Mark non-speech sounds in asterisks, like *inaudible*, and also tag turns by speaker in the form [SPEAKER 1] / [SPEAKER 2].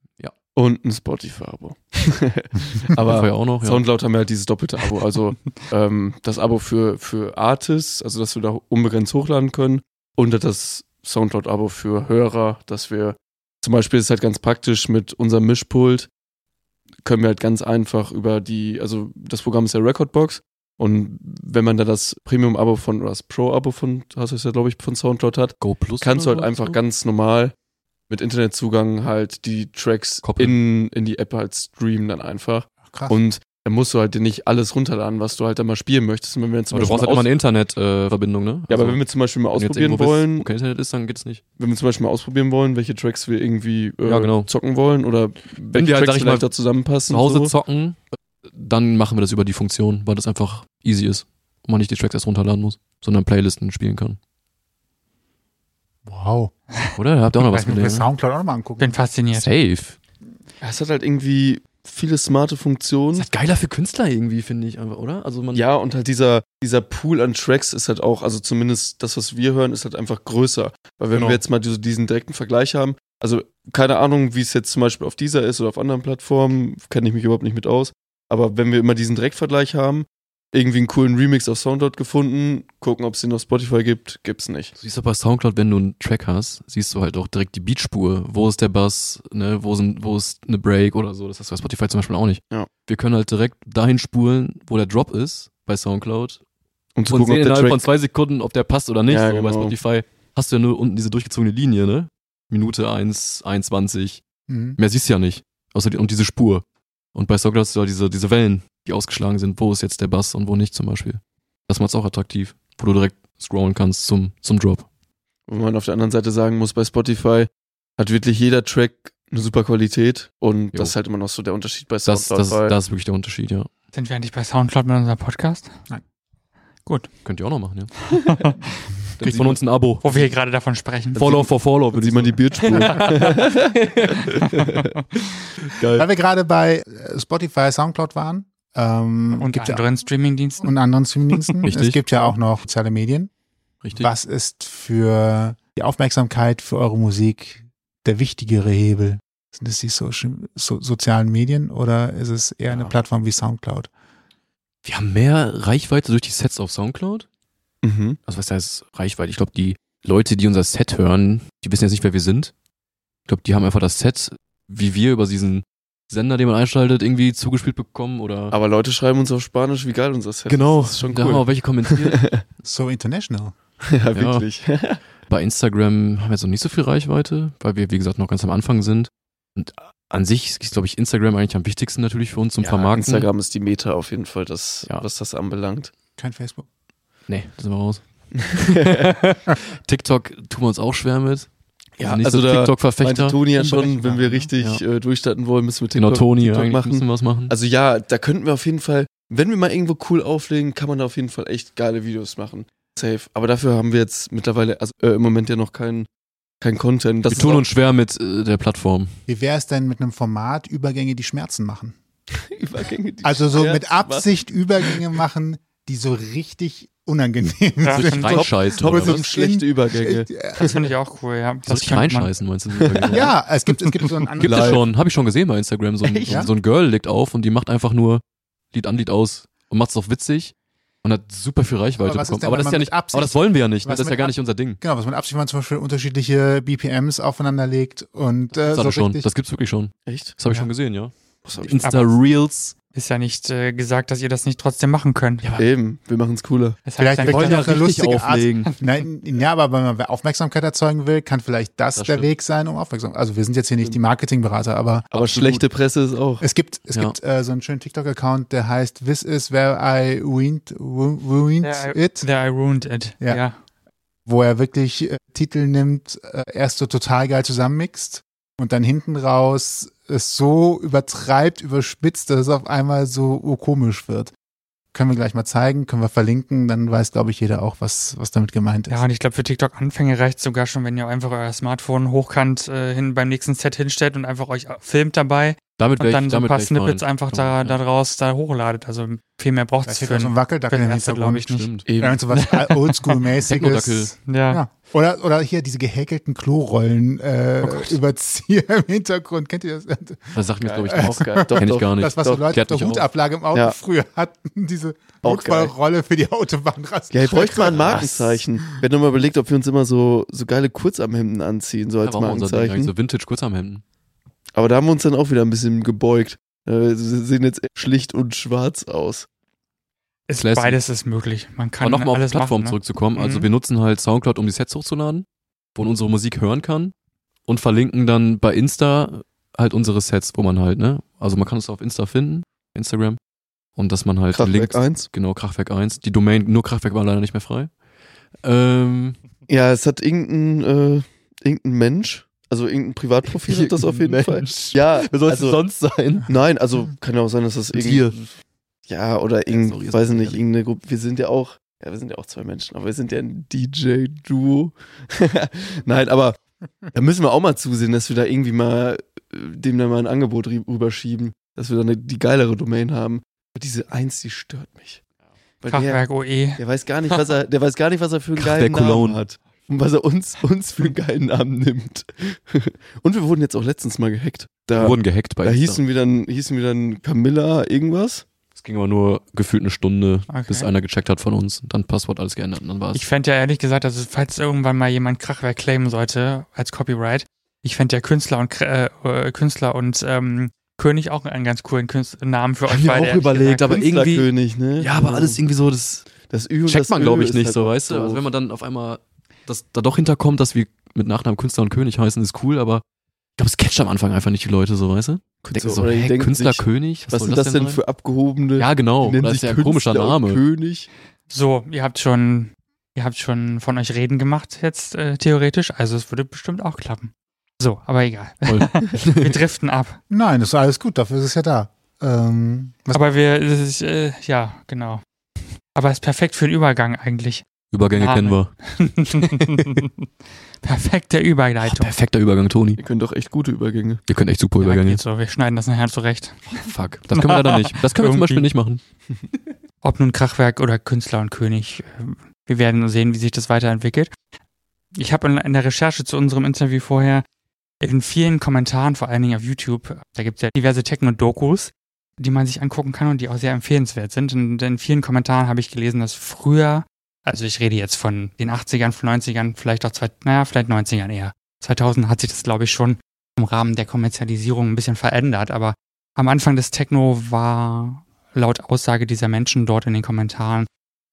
[SPEAKER 1] Und
[SPEAKER 2] *laughs*
[SPEAKER 1] ein Spotify-Abo.
[SPEAKER 2] Spotify
[SPEAKER 1] *laughs* aber
[SPEAKER 2] auch noch, ja.
[SPEAKER 1] Soundcloud haben wir halt dieses doppelte Abo.
[SPEAKER 2] *laughs*
[SPEAKER 1] Also ähm, das Abo für, für Artists, also dass wir da unbegrenzt hochladen können. Und das Soundcloud-Abo für Hörer, dass wir zum Beispiel ist halt ganz praktisch mit unserem Mischpult, können wir halt ganz einfach über die, also das Programm ist ja Recordbox. Und wenn man da das Premium-Abo von, oder das Pro-Abo von, hast du es ja, glaube ich, von Soundcloud hat,
[SPEAKER 2] Go Plus.
[SPEAKER 1] kannst du
[SPEAKER 2] oder
[SPEAKER 1] halt
[SPEAKER 2] so?
[SPEAKER 1] einfach ganz normal mit Internetzugang halt die Tracks in,
[SPEAKER 2] Koppeln.
[SPEAKER 1] in die App halt streamen dann einfach.
[SPEAKER 3] Ach, krass.
[SPEAKER 1] Und dann musst du halt dir nicht alles runterladen, was du halt dann mal spielen möchtest. Und wenn wir jetzt zum
[SPEAKER 2] Aber du
[SPEAKER 1] Beispiel
[SPEAKER 2] brauchst halt
[SPEAKER 1] mal
[SPEAKER 2] immer
[SPEAKER 1] aus-
[SPEAKER 2] eine Internetverbindung, ne?
[SPEAKER 1] ja, aber
[SPEAKER 2] Also,
[SPEAKER 1] wenn wir zum Beispiel mal
[SPEAKER 2] wenn du jetzt
[SPEAKER 1] ausprobieren
[SPEAKER 2] irgendwo bist,
[SPEAKER 1] wollen,
[SPEAKER 2] Wo kein Internet ist, dann geht's nicht.
[SPEAKER 1] wenn wir zum Beispiel mal ausprobieren wollen, welche Tracks wir irgendwie äh,
[SPEAKER 2] Ja, genau.
[SPEAKER 1] zocken wollen oder welche
[SPEAKER 2] wir halt,
[SPEAKER 1] Tracks
[SPEAKER 2] sag ich
[SPEAKER 1] vielleicht
[SPEAKER 2] mal,
[SPEAKER 1] da zusammenpassen.
[SPEAKER 2] Zu Hause
[SPEAKER 1] so.
[SPEAKER 2] zocken, dann machen wir das über die Funktion, weil das einfach easy ist. Und man nicht die Tracks erst runterladen muss, sondern Playlisten spielen kann.
[SPEAKER 3] wow.
[SPEAKER 2] Oder? Da habt ihr auch noch was
[SPEAKER 3] Vielleicht müssen wir
[SPEAKER 2] gelernt. ne?
[SPEAKER 3] Soundcloud auch nochmal
[SPEAKER 4] Ich
[SPEAKER 3] angucken.
[SPEAKER 4] bin fasziniert.
[SPEAKER 2] Safe.
[SPEAKER 1] Ja, es hat halt irgendwie viele smarte
[SPEAKER 2] Ist
[SPEAKER 1] Funktionen.
[SPEAKER 2] halt geiler für Künstler irgendwie, finde ich einfach, oder? Also man
[SPEAKER 1] Ja, und halt dieser, dieser Pool an Tracks ist halt auch, also zumindest das, was wir hören, ist halt einfach größer. Weil wenn
[SPEAKER 3] Genau.
[SPEAKER 1] wir jetzt mal diese, diesen direkten Vergleich haben, also keine Ahnung, wie es jetzt zum Beispiel auf dieser ist oder auf anderen Plattformen, kenne ich mich überhaupt nicht mit aus. Aber wenn wir immer diesen Direktvergleich haben, irgendwie einen coolen Remix auf Soundcloud gefunden, gucken, ob es den auf Spotify gibt, gibt's nicht.
[SPEAKER 2] Du siehst doch bei Soundcloud, wenn du einen Track hast, siehst du halt auch direkt die Beatspur. Wo ist der Bass, ne? wo, sind, wo ist eine Break oder so. Das hast du bei Spotify zum Beispiel auch nicht.
[SPEAKER 1] Ja.
[SPEAKER 2] Wir können halt direkt dahin spulen, wo der Drop ist bei Soundcloud.
[SPEAKER 1] Um zu
[SPEAKER 2] und
[SPEAKER 1] gucken,
[SPEAKER 2] sehen
[SPEAKER 1] ob der
[SPEAKER 2] innerhalb von
[SPEAKER 1] Track.
[SPEAKER 2] zwei Sekunden, ob der passt oder nicht.
[SPEAKER 1] Ja,
[SPEAKER 2] so, Bei
[SPEAKER 1] genau.
[SPEAKER 2] Spotify hast du ja nur unten diese durchgezogene Linie, ne? Minute 1, 21.
[SPEAKER 3] Mhm.
[SPEAKER 2] Mehr siehst du ja nicht. Außer die, und diese Spur. Und bei Soundcloud hast du ja diese, diese Wellen, die ausgeschlagen sind. Wo ist jetzt der Bass und wo nicht zum Beispiel. Das macht's auch attraktiv, wo du direkt scrollen kannst zum, zum Drop.
[SPEAKER 1] Wo man auf der anderen Seite sagen muss, bei Spotify hat wirklich jeder Track eine super Qualität und
[SPEAKER 2] Jo.
[SPEAKER 1] das ist halt immer noch so der Unterschied bei
[SPEAKER 2] Das,
[SPEAKER 1] Soundcloud.
[SPEAKER 2] das,
[SPEAKER 1] weil-
[SPEAKER 2] das ist wirklich der Unterschied, ja.
[SPEAKER 4] Sind wir eigentlich bei Soundcloud mit unserem Podcast?
[SPEAKER 2] Könnt ihr auch noch machen, ja. Kriegt von uns ein Abo.
[SPEAKER 4] Wo wir hier gerade davon sprechen. *laughs*
[SPEAKER 2] Follow *laughs* for Follow,
[SPEAKER 1] dann
[SPEAKER 2] würde ich
[SPEAKER 1] sieht man
[SPEAKER 2] mal
[SPEAKER 1] die Bildspur.
[SPEAKER 2] *laughs*
[SPEAKER 3] Weil wir gerade bei äh, Spotify, Soundcloud waren. Ähm,
[SPEAKER 4] Und
[SPEAKER 3] gibt's ja-
[SPEAKER 4] anderen Streamingdiensten.
[SPEAKER 3] und anderen
[SPEAKER 2] *laughs*
[SPEAKER 3] Streamingdiensten.
[SPEAKER 2] Richtig.
[SPEAKER 3] Es gibt ja auch noch soziale Medien.
[SPEAKER 2] Richtig.
[SPEAKER 3] Was ist für die Aufmerksamkeit für eure Musik der wichtigere Hebel? Sind es die Social, so, sozialen Medien oder ist es eher eine
[SPEAKER 2] Ja.
[SPEAKER 3] Plattform wie Soundcloud?
[SPEAKER 2] Wir haben mehr Reichweite durch die Sets auf Soundcloud.
[SPEAKER 1] Mhm.
[SPEAKER 2] Also was heißt Reichweite? Ich glaube, die Leute, die unser Set hören, die wissen jetzt nicht, wer wir sind. Ich glaube, die haben einfach das Set, wie wir über diesen Sender, den man einschaltet, irgendwie zugespielt bekommen oder
[SPEAKER 1] Aber Leute schreiben uns auf Spanisch, wie geil unser Set
[SPEAKER 2] Genau.
[SPEAKER 1] ist. Das ist schon
[SPEAKER 2] da haben
[SPEAKER 1] cool.
[SPEAKER 2] auch welche
[SPEAKER 1] *laughs*
[SPEAKER 2] kommentiert.
[SPEAKER 3] So international.
[SPEAKER 1] ja, wirklich.
[SPEAKER 2] Bei Instagram haben wir jetzt noch nicht so viel Reichweite, weil wir, wie gesagt, noch ganz am Anfang sind. Und an sich ist, glaube ich, Instagram eigentlich am wichtigsten natürlich für uns zum
[SPEAKER 1] Ja,
[SPEAKER 2] Vermarkten.
[SPEAKER 1] Instagram ist die Meta auf jeden Fall, das,
[SPEAKER 2] Ja.
[SPEAKER 1] was das anbelangt.
[SPEAKER 3] Kein Facebook.
[SPEAKER 2] Nee, das sind wir
[SPEAKER 1] *laughs*
[SPEAKER 2] raus. TikTok tun wir uns auch schwer mit.
[SPEAKER 1] Ja,
[SPEAKER 2] Sind nicht
[SPEAKER 1] also
[SPEAKER 2] so
[SPEAKER 1] da
[SPEAKER 2] TikTok-Verfechter.
[SPEAKER 1] Meinte Toni ja schon,
[SPEAKER 3] Unberechenbar,
[SPEAKER 1] wenn wir richtig äh, durchstarten wollen, müssen wir
[SPEAKER 2] Genau,
[SPEAKER 1] TikTok,
[SPEAKER 2] Toni,
[SPEAKER 1] TikTok
[SPEAKER 2] eigentlich
[SPEAKER 1] machen.
[SPEAKER 2] müssen wir was machen.
[SPEAKER 1] Also ja, da könnten wir auf jeden Fall, wenn wir mal irgendwo cool auflegen, kann man da auf jeden Fall echt geile Videos machen. Safe. Aber dafür haben wir jetzt mittlerweile, also äh, im Moment ja noch keinen kein Content. Das
[SPEAKER 2] wir tun
[SPEAKER 1] ist
[SPEAKER 2] uns schwer mit äh, der Plattform.
[SPEAKER 3] Wie wäre es denn mit einem Format Übergänge, die Schmerzen machen?
[SPEAKER 1] auch *laughs* Übergänge, die
[SPEAKER 3] Also so mit
[SPEAKER 1] Schmerz machen.
[SPEAKER 3] Absicht Übergänge machen, die so richtig unangenehm
[SPEAKER 4] Ja.
[SPEAKER 3] sind.
[SPEAKER 2] Richtig reinscheißen.
[SPEAKER 1] Top
[SPEAKER 2] oder
[SPEAKER 3] Doppel-
[SPEAKER 2] was?
[SPEAKER 1] fünf schlechte Übergänge.
[SPEAKER 4] Das finde ich auch cool, ja.
[SPEAKER 2] So
[SPEAKER 4] Das
[SPEAKER 2] richtig
[SPEAKER 4] könnte man,
[SPEAKER 2] reinscheißen, meinst
[SPEAKER 3] *laughs*
[SPEAKER 2] du?
[SPEAKER 3] Ja, es gibt, es gibt
[SPEAKER 2] *laughs*
[SPEAKER 3] so einen
[SPEAKER 2] Gibt es
[SPEAKER 3] anderen.
[SPEAKER 2] schon, habe ich schon gesehen bei Instagram. So ein,
[SPEAKER 3] *laughs*
[SPEAKER 2] so,
[SPEAKER 3] Ja?
[SPEAKER 2] ein- so ein Girl legt auf und die macht einfach nur Lied an, Lied aus und macht's doch witzig und hat super viel Reichweite
[SPEAKER 3] Aber was ist
[SPEAKER 2] bekommen.
[SPEAKER 3] denn,
[SPEAKER 2] Aber das
[SPEAKER 3] wenn
[SPEAKER 2] ist ja
[SPEAKER 3] man
[SPEAKER 2] nicht,
[SPEAKER 3] mit Absicht-
[SPEAKER 2] aber das wollen wir ja nicht. ne?
[SPEAKER 3] Was
[SPEAKER 2] Das ist ja
[SPEAKER 3] mit
[SPEAKER 2] gar
[SPEAKER 3] Ab-
[SPEAKER 2] nicht unser Ding.
[SPEAKER 3] Genau, was man absichtlich mal zum Beispiel unterschiedliche BPMs aufeinander legt und äh,
[SPEAKER 2] Das
[SPEAKER 3] so
[SPEAKER 2] hatte schon.
[SPEAKER 3] richtig.
[SPEAKER 2] Das gibt's wirklich schon.
[SPEAKER 1] Echt?
[SPEAKER 2] Das habe ich
[SPEAKER 3] Ja.
[SPEAKER 2] schon gesehen, ja.
[SPEAKER 1] Was hab ich
[SPEAKER 2] Insta Reels.
[SPEAKER 4] ist ja nicht äh, gesagt, dass ihr das nicht trotzdem machen könnt.
[SPEAKER 2] Ja, aber
[SPEAKER 1] Eben, wir machen es cooler.
[SPEAKER 4] Das
[SPEAKER 3] Vielleicht
[SPEAKER 4] heißt,
[SPEAKER 3] wir wollen
[SPEAKER 4] dann-
[SPEAKER 3] ja auch eine lustige Art-
[SPEAKER 2] auflegen.
[SPEAKER 3] Nein, ja, aber wenn man Aufmerksamkeit erzeugen will, kann vielleicht das,
[SPEAKER 2] Das
[SPEAKER 3] der
[SPEAKER 2] stimmt.
[SPEAKER 3] Weg sein, um aufmerksam. Also wir sind jetzt hier nicht die Marketingberater, aber
[SPEAKER 1] Aber schlechte Presse
[SPEAKER 3] *laughs*
[SPEAKER 1] ist auch.
[SPEAKER 3] es gibt es
[SPEAKER 2] Ja.
[SPEAKER 3] gibt äh, so einen schönen TikTok-Account, der heißt This is where I ruined, ru- ruined
[SPEAKER 4] There I, *laughs*
[SPEAKER 3] it,
[SPEAKER 4] there I ruined it.
[SPEAKER 3] Ja.
[SPEAKER 4] Ja.
[SPEAKER 3] wo er wirklich äh, Titel nimmt, äh, erst so total geil zusammenmixt und dann hinten raus es so übertreibt, überspitzt, dass es auf einmal so urkomisch wird. Können wir gleich mal zeigen, können wir verlinken, dann weiß, glaube ich, jeder auch, was, was damit gemeint ist.
[SPEAKER 4] Ja, und ich glaube, für TikTok-Anfänge reicht sogar schon, wenn ihr einfach euer Smartphone hochkant äh, hin beim nächsten Set hinstellt und einfach euch äh, filmt dabei
[SPEAKER 2] Damit
[SPEAKER 4] und
[SPEAKER 2] wäre
[SPEAKER 4] dann
[SPEAKER 2] ich,
[SPEAKER 4] so ein
[SPEAKER 2] damit
[SPEAKER 4] paar
[SPEAKER 2] wär ich
[SPEAKER 4] Snippets
[SPEAKER 2] fein.
[SPEAKER 4] einfach da,
[SPEAKER 2] Ja.
[SPEAKER 4] da draus da hochladet. Also viel mehr braucht
[SPEAKER 3] Da
[SPEAKER 4] es
[SPEAKER 3] steht
[SPEAKER 4] für
[SPEAKER 3] auch so ein
[SPEAKER 4] einen.
[SPEAKER 3] Wackeldackel
[SPEAKER 4] für
[SPEAKER 3] im
[SPEAKER 4] den Erste,
[SPEAKER 3] Hintergrund.
[SPEAKER 4] glaub ich, nicht.
[SPEAKER 3] Stimmt.
[SPEAKER 1] Eben.
[SPEAKER 3] Irgend so
[SPEAKER 4] *laughs*
[SPEAKER 3] was
[SPEAKER 2] Technodackel.
[SPEAKER 3] oldschool-mäßiges.
[SPEAKER 4] Ja.
[SPEAKER 3] Ja. Oder, oder hier diese gehäkelten Klorollen äh,
[SPEAKER 4] Oh Gott.
[SPEAKER 3] Überzieher im Hintergrund. Kennt ihr das?
[SPEAKER 2] Das sagt mir jetzt, glaube ich,
[SPEAKER 1] Geil.
[SPEAKER 2] auch.
[SPEAKER 1] auch geil. Doch,
[SPEAKER 2] Kenn ich
[SPEAKER 1] doch.
[SPEAKER 2] gar nicht.
[SPEAKER 3] Das, was so
[SPEAKER 1] Doch,
[SPEAKER 3] Leute auf
[SPEAKER 2] klärt
[SPEAKER 3] der
[SPEAKER 2] mich auf.
[SPEAKER 3] Hutablage im Auto
[SPEAKER 1] Ja.
[SPEAKER 3] früher hatten, diese
[SPEAKER 1] Auch geil.
[SPEAKER 3] Notfallrolle für die Autobahn.
[SPEAKER 1] Ja, ich
[SPEAKER 2] *laughs*
[SPEAKER 1] bräuchte mal ein Markenzeichen. Wir haben mal überlegt, ob wir uns immer so, so geile Kurzarmhemden anziehen, so als
[SPEAKER 2] Das war auch unser Ding,
[SPEAKER 1] Markenzeichen.
[SPEAKER 2] eigentlich, so Vintage Kurzarmhemden.
[SPEAKER 1] Aber da haben wir uns dann auch wieder ein bisschen gebeugt. Äh, sie sehen jetzt schlicht und schwarz aus.
[SPEAKER 4] Ist,
[SPEAKER 2] Classic.
[SPEAKER 4] beides ist möglich. Man
[SPEAKER 2] Aber
[SPEAKER 4] kann
[SPEAKER 2] nochmal auf die
[SPEAKER 4] alles
[SPEAKER 2] Plattform
[SPEAKER 4] machen. Ne?
[SPEAKER 2] zurückzukommen. Also
[SPEAKER 4] Mhm.
[SPEAKER 2] wir nutzen halt Soundcloud, um die Sets hochzuladen, wo man unsere Musik hören kann und verlinken dann bei Insta halt unsere Sets, wo man halt, ne? Also man kann uns auf Insta finden, Instagram. Und dass man halt
[SPEAKER 1] Kraftwerk
[SPEAKER 2] verlinkt.
[SPEAKER 1] 1.
[SPEAKER 2] Genau, Kraftwerk 1. Die Domain, nur Kraftwerk war leider nicht mehr frei. Ähm,
[SPEAKER 1] Ja, es hat irgendein, äh, irgendein Mensch, also irgendein Privatprofil hat das auf jeden Fall. Ja,
[SPEAKER 2] Wer soll es
[SPEAKER 1] also,
[SPEAKER 2] denn sonst sein?
[SPEAKER 1] Nein, also kann ja auch sein, dass das
[SPEAKER 2] Dir.
[SPEAKER 1] irgendwie. Ja, oder
[SPEAKER 2] Ja, sorry,
[SPEAKER 1] irgend,
[SPEAKER 2] ist
[SPEAKER 1] weiß ich
[SPEAKER 2] ehrlich.
[SPEAKER 1] nicht, irgendeine Gruppe. Wir sind ja auch, ja, wir sind ja auch zwei Menschen, aber wir sind ja ein DJ-Duo. *laughs* nein, aber da müssen wir auch mal zusehen, dass wir da irgendwie mal äh, dem dann mal ein Angebot rü- rüberschieben, dass wir dann eine, die geilere Domain haben. Aber diese Eins, die stört mich. Weil der,
[SPEAKER 4] Kraftwerk OE.
[SPEAKER 1] der weiß gar nicht, was er, der weiß gar nicht, was er für einen geilen
[SPEAKER 2] Kraftwerk Cologne.
[SPEAKER 1] Namen hat. Und was er uns, uns für einen geilen Namen nimmt. *laughs* Und wir wurden jetzt auch letztens mal gehackt. Da,
[SPEAKER 2] Wir wurden gehackt bei
[SPEAKER 1] da
[SPEAKER 2] Insta.
[SPEAKER 1] hießen wir dann, hießen wir dann Camilla irgendwas.
[SPEAKER 2] Es ging aber nur gefühlt eine Stunde,
[SPEAKER 4] Okay.
[SPEAKER 2] bis einer gecheckt hat von uns. Dann Passwort alles geändert und dann war's.
[SPEAKER 4] Ich fände ja ehrlich gesagt, also falls irgendwann mal jemand Kraftwerk claimen sollte als Copyright, ich fände ja Künstler und Krä- äh, äh, Künstler und ähm, König auch einen ganz coolen Künst Namen für euch.
[SPEAKER 2] mir
[SPEAKER 4] beide,
[SPEAKER 2] auch
[SPEAKER 4] ehrlich
[SPEAKER 2] überlegt,
[SPEAKER 4] gesagt.
[SPEAKER 2] aber irgendwie-
[SPEAKER 1] König, genau ne?
[SPEAKER 2] ja, aber alles irgendwie so, das
[SPEAKER 1] das Ü und
[SPEAKER 2] checkt
[SPEAKER 1] das
[SPEAKER 2] man,
[SPEAKER 1] Ö
[SPEAKER 2] glaube ich,
[SPEAKER 1] ist
[SPEAKER 2] nicht
[SPEAKER 1] halt
[SPEAKER 2] so, weißt du?
[SPEAKER 1] doof.
[SPEAKER 2] Also wenn man dann auf einmal das da doch hinterkommt, dass wir mit Nachnamen Künstler und König heißen, ist cool, aber ich glaube, es catcht am Anfang einfach nicht die Leute so, weißt du? Denken so,
[SPEAKER 1] oder die
[SPEAKER 2] hey,
[SPEAKER 1] denken
[SPEAKER 2] Künstler
[SPEAKER 1] sich,
[SPEAKER 2] König,
[SPEAKER 1] was sind das denn, für abgehobene?
[SPEAKER 2] sein? Ja,
[SPEAKER 1] die
[SPEAKER 2] genau,
[SPEAKER 1] nennen
[SPEAKER 2] das ist
[SPEAKER 1] sich
[SPEAKER 2] ja ein komischer
[SPEAKER 1] Künstler und
[SPEAKER 2] Name.
[SPEAKER 1] König.
[SPEAKER 4] So, ihr habt schon, ihr habt schon von euch reden gemacht jetzt äh, theoretisch, also es würde bestimmt auch klappen. So, aber egal.
[SPEAKER 2] *laughs*
[SPEAKER 4] Wir driften ab.
[SPEAKER 3] Nein, das ist alles gut, dafür ist es ja da. Ähm, was,
[SPEAKER 4] aber wir, das ist, äh, ja, genau. Aber es ist perfekt für den Übergang eigentlich.
[SPEAKER 2] Übergänge
[SPEAKER 4] Name.
[SPEAKER 2] kennen
[SPEAKER 1] *laughs*
[SPEAKER 2] wir.
[SPEAKER 4] Perfekte
[SPEAKER 2] Ah,
[SPEAKER 4] Überleitung.
[SPEAKER 2] perfekter Übergang, Toni.
[SPEAKER 1] Ihr könnt doch echt gute Übergänge.
[SPEAKER 2] Ihr könnt echt super
[SPEAKER 4] Ja,
[SPEAKER 2] Übergänge.
[SPEAKER 4] geht so, wir schneiden das nachher zurecht.
[SPEAKER 2] Fuck, das können wir leider nicht. Das können wir zum Beispiel
[SPEAKER 4] Irgendwie.
[SPEAKER 2] nicht machen.
[SPEAKER 4] Ob nun Krachwerk oder Künstler und König, ähm, wir werden sehen, wie sich das weiterentwickelt. Ich habe in, in der Recherche zu unserem Interview vorher in vielen Kommentaren, vor allen Dingen auf YouTube, da gibt es ja diverse Techno-Dokus, die man sich angucken kann und die auch sehr empfehlenswert sind. Und in vielen Kommentaren habe ich gelesen, dass früher, also ich rede jetzt von den 80ern, von 90ern, vielleicht auch, zwei, naja, vielleicht 90ern eher. 2000 hat sich das, glaube ich, schon im Rahmen der Kommerzialisierung ein bisschen verändert, aber am Anfang des Techno war laut Aussage dieser Menschen dort in den Kommentaren